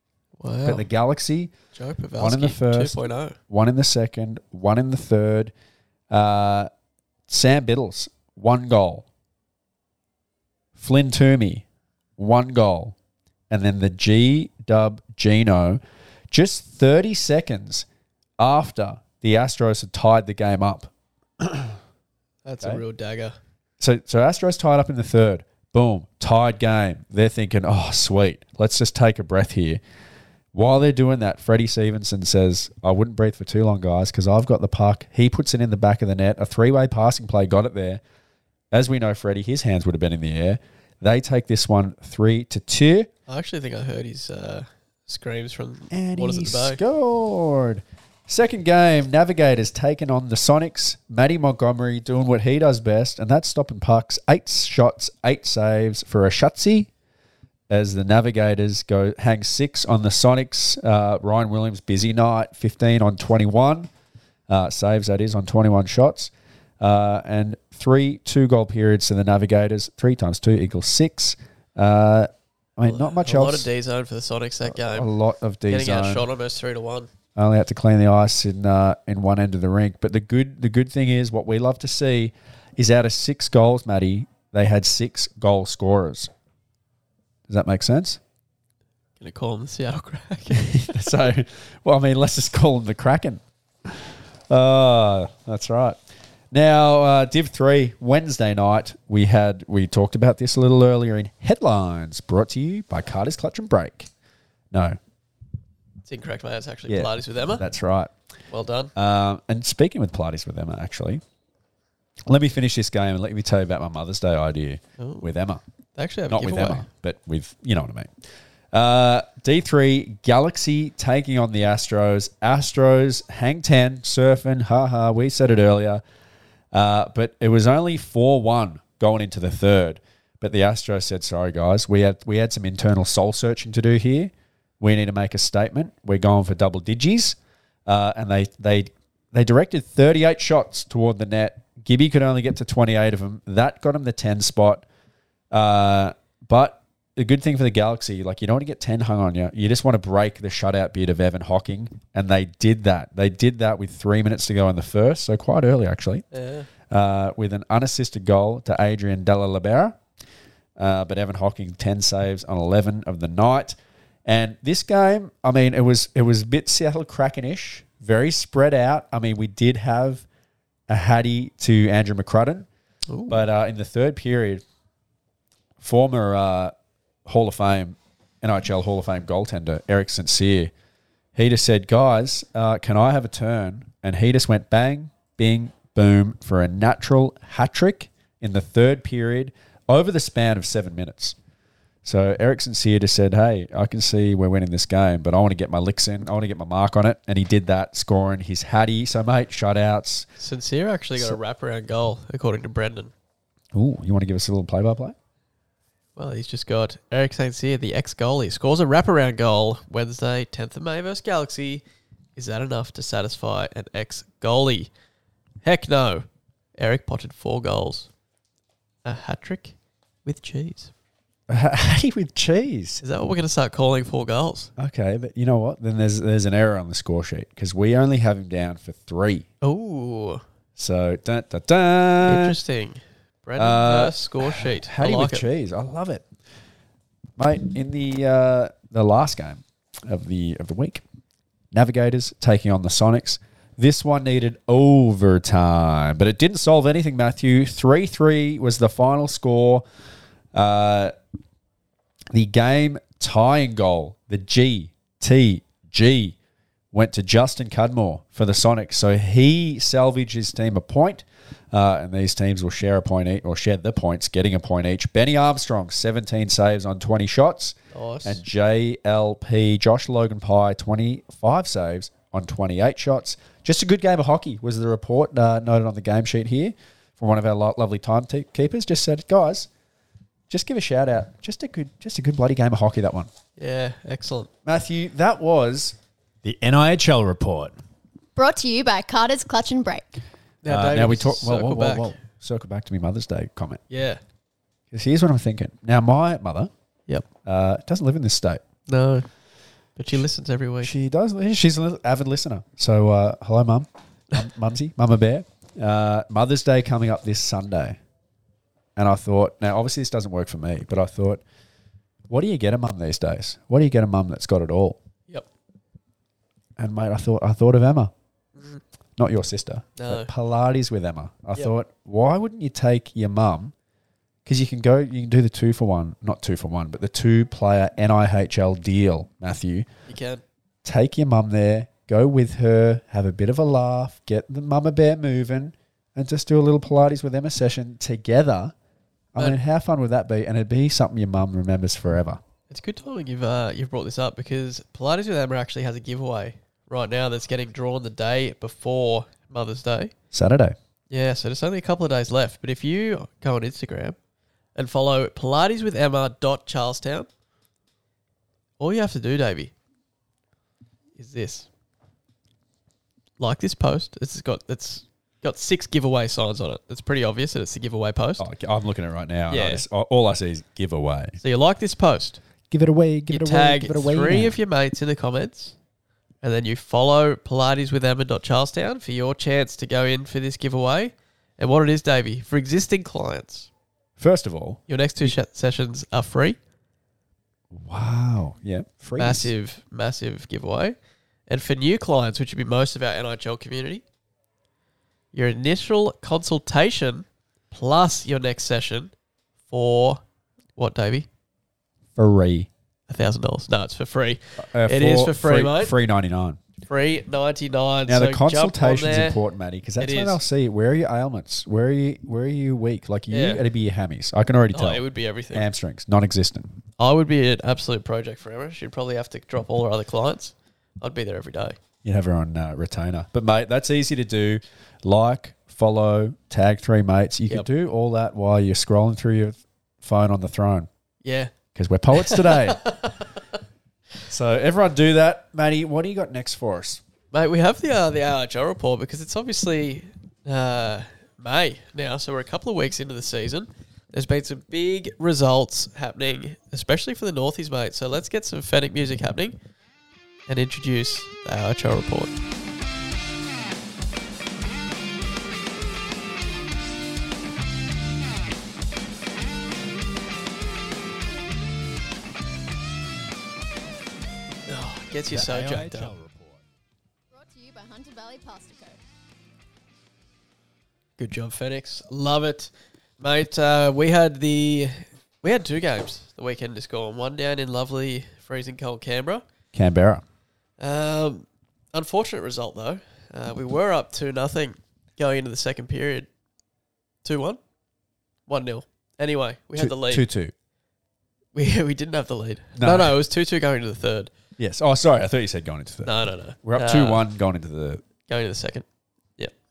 Wow. But the Galaxy, Joe Pavelski, oh. one in the first. 2.0. one in the second, one in the third. Uh, Sam Biddles, one goal. Flynn Toomey, one goal. And then the G Dub Gino, just 30 seconds after the Astros had tied the game up. That's Okay. a real dagger. So, so Astros tied up in the third. Boom, tied game. They're thinking, oh, sweet. Let's just take a breath here. While they're doing that, Freddie Stevenson says, I wouldn't breathe for too long, guys, because I've got the puck. He puts it in the back of the net. A three way passing play got it there. As we know, Freddie, his hands would have been in the air. They take this one three to two. I actually think I heard his uh, screams from And Waters he at the Bay. scored. Second game, Navigators taking on the Sonics. Matty Montgomery doing what he does best, and that's stopping pucks. Eight shots, eight saves for a shutzy. As the Navigators go hang six on the Sonics. Uh, Ryan Williams, busy night, 15 on 21. Uh, saves, that is, on 21 shots. Uh, and three two goal periods to the Navigators. Three times two equals six. Uh, I mean, not much a lot of else. D zone for the Sonics that a game. lot of D Getting zone. outshot almost three to one. I only had to clean the ice in uh, in one end of the rink. But the good the good thing is what we love to see is out of six goals, Matty, they had six goal scorers. Does that make sense? Gonna call him the Seattle Crack. so, well, I mean, let's just call them the Kraken. Uh, that's right. Now, uh, Div Three Wednesday night, we had we talked about this a little earlier in headlines. Brought to you by Carter's Clutch and Break. No, it's incorrect, mate. It's actually Yeah. Pilates with Emma. that's right. Well done. Um, and speaking with Pilates with Emma, actually, let me finish this game and let me tell you about my Mother's Day idea Ooh. with Emma. They actually have Not a with giveaway. Emma, but with, you know what I mean. Uh, D3, Galaxy taking on the Astros. Astros, hang 10, surfing, haha, we said it earlier. Uh, but it was only 4 1 going into the third. But the Astros said, sorry, guys, we had, we had some internal soul searching to do here. We need to make a statement. We're going for double digis. Uh, and they, they, they directed 38 shots toward the net. Gibby could only get to 28 of them. That got him the 10 spot. Uh, but the good thing for the Galaxy, like you don't want to get 10 hung on you. You just want to break the shutout beat of Evan Hocking. And they did that. They did that with three minutes to go in the first. So quite early, actually Yeah. uh, with an unassisted goal to Adrian Della Libera. Uh, but Evan Hocking, 10 saves on 11 of the night. And this game, I mean, it was it was a bit Seattle Krakenish, very spread out. I mean, we did have a Hattie to Andrew McCrudden. But uh, in the third period, former uh, Hall of Fame, NHL Hall of Fame goaltender, Eric Sincere, he just said, guys, uh, can I have a turn? And he just went bang, bing, boom for a natural hat trick in the third period over the span of seven minutes. So Eric Sincere just said, hey, I can see we're winning this game, but I want to get my licks in. I want to get my mark on it. And he did that, scoring his hattie. So, mate, shutouts. Sincere actually got a wraparound goal, according to Brendan. Ooh, you want to give us a little play-by-play? Well, he's just got Eric Saint-Cyr, the ex-goalie, scores a wraparound goal Wednesday, 10th of May versus Galaxy. Is that enough to satisfy an ex-goalie? Heck no. Eric potted four goals. A hat-trick with cheese. Hattie with cheese. Is that what we're going to start calling four goals? Okay, but you know what? Then there's there's an error on the score sheet because we only have him down for three. Uh, Ooh, So dun, dun, dun. interesting. Brendan uh, first score sheet. Hattie I like with it. cheese. I love it, mate. In the uh, the last game of the of the week, Navigators taking on the Sonics. This one needed overtime, but it didn't solve anything. Matthew three three was the final score. Uh, the game tying goal, the GTG, went to Justin Cudmore for the Sonics. So he salvaged his team a point, uh, and these teams will share a point each, or share the points, getting a point each. Benny Armstrong, 17 saves on 20 shots, Nice. and JLP, Josh Logan Pye, 25 saves on 28 shots. Just a good game of hockey was the report uh, noted on the game sheet here from one of our lo- lovely timekeepers. Just said, guys, just give a shout out. Just a good, just a good bloody game of hockey. That one, Yeah, excellent. Matthew. That was The NIHL report. Brought to you by Carter's Clutch and Brake. Now, Uh, David, now we talk. Whoa, Circle whoa, whoa, back. whoa. Circle back to me Mother's Day comment. Yeah. 'Cause here's what I'm thinking. Now, my mother Yep. uh, doesn't live in this state. No, but she listens every week. She does. She's an avid listener. So, uh, hello, mum, Mum- mumsy, mama bear. Uh, Mother's Day coming up this Sunday, and I thought. Now, obviously, this doesn't work for me, but I thought, what do you get a mum these days? What do you get a mum that's got it all? Yep. And mate, I thought I thought of Emma, not your sister. No. but Pilates with Emma. I Yep. thought, why wouldn't you take your mum? Because you can go, you can do the two for one, not two for one, but the two player NIHL deal, Matthew. You can. Take your mum there, go with her, have a bit of a laugh, get the mama bear moving, and just do a little Pilates with Emma session together. I Mate. mean, how fun would that be? And it'd be something your mum remembers forever. It's good timing you've uh, you've brought this up because Pilates with Emma actually has a giveaway right now that's getting drawn the day before Mother's Day. Saturday. Yeah, so there's only a couple of days left. But if you go on Instagram and follow Pilates with Emma dot Charlestown, all you have to do, Davey, is this. Like this post. It's got it's got six giveaway signs on it. It's pretty obvious that it's the giveaway post. Oh, I'm looking at it right now. and I Yeah. just- all I see is giveaway. So you like this post. Give it away. Give you it away. tag give it away. three now. of your mates in the comments, and then you follow Pilates with Emma dot Charlestown for your chance to go in for this giveaway. And what it is, Davey, for existing clients, First of all, your next two sh- sessions are free. wow. Yeah. Free. Massive, massive giveaway. And for new clients, which would be most of our NHL community, your initial consultation plus your next session for what, Davey? Free. A thousand dollars. No, it's for free. Uh, It is for free, mate. Free ninety nine. Free ninety nine. Now so the jump on consultation is there. important, Matty, because that's It when is. they'll see where are your ailments, where are you, where are you weak. Like you, Yeah. it'd be your hammies. I can already Oh, tell. it would be everything. Hamstrings, non-existent. I would be an absolute project for Emma. She'd probably have to drop all her other clients. I'd be there every day. You'd have her on uh, retainer, but mate, that's easy to do. Like, follow, tag three mates. You Yep. can do all that while you're scrolling through your phone on the throne. Yeah. because we're poets today. so everyone do that, Matty. What do you got next for us? Mate, we have the uh, the RHL report because it's obviously uh, May now, so we're a couple of weeks into the season. There's been some big results happening, especially for the Northies, mate. So let's get some fennec music happening and introduce the RHL report. Oh, gets you so jacked up. report. Brought to you by Hunter Valley Pasta Co. Good job, Phoenix. Love it, mate. Uh, we had the we had two games the weekend just gone. One down in lovely freezing cold Canberra. Canberra. Um, unfortunate result though. Uh, we were up two nothing going into the second period. Two one, one nil. Anyway, we had the lead. Two two. We we didn't have the lead. No, No. no, it was two two going into the third. Yes. Oh, sorry. I thought you said going into the. No, no, no. We're Uh, up two one going into the. going into the second.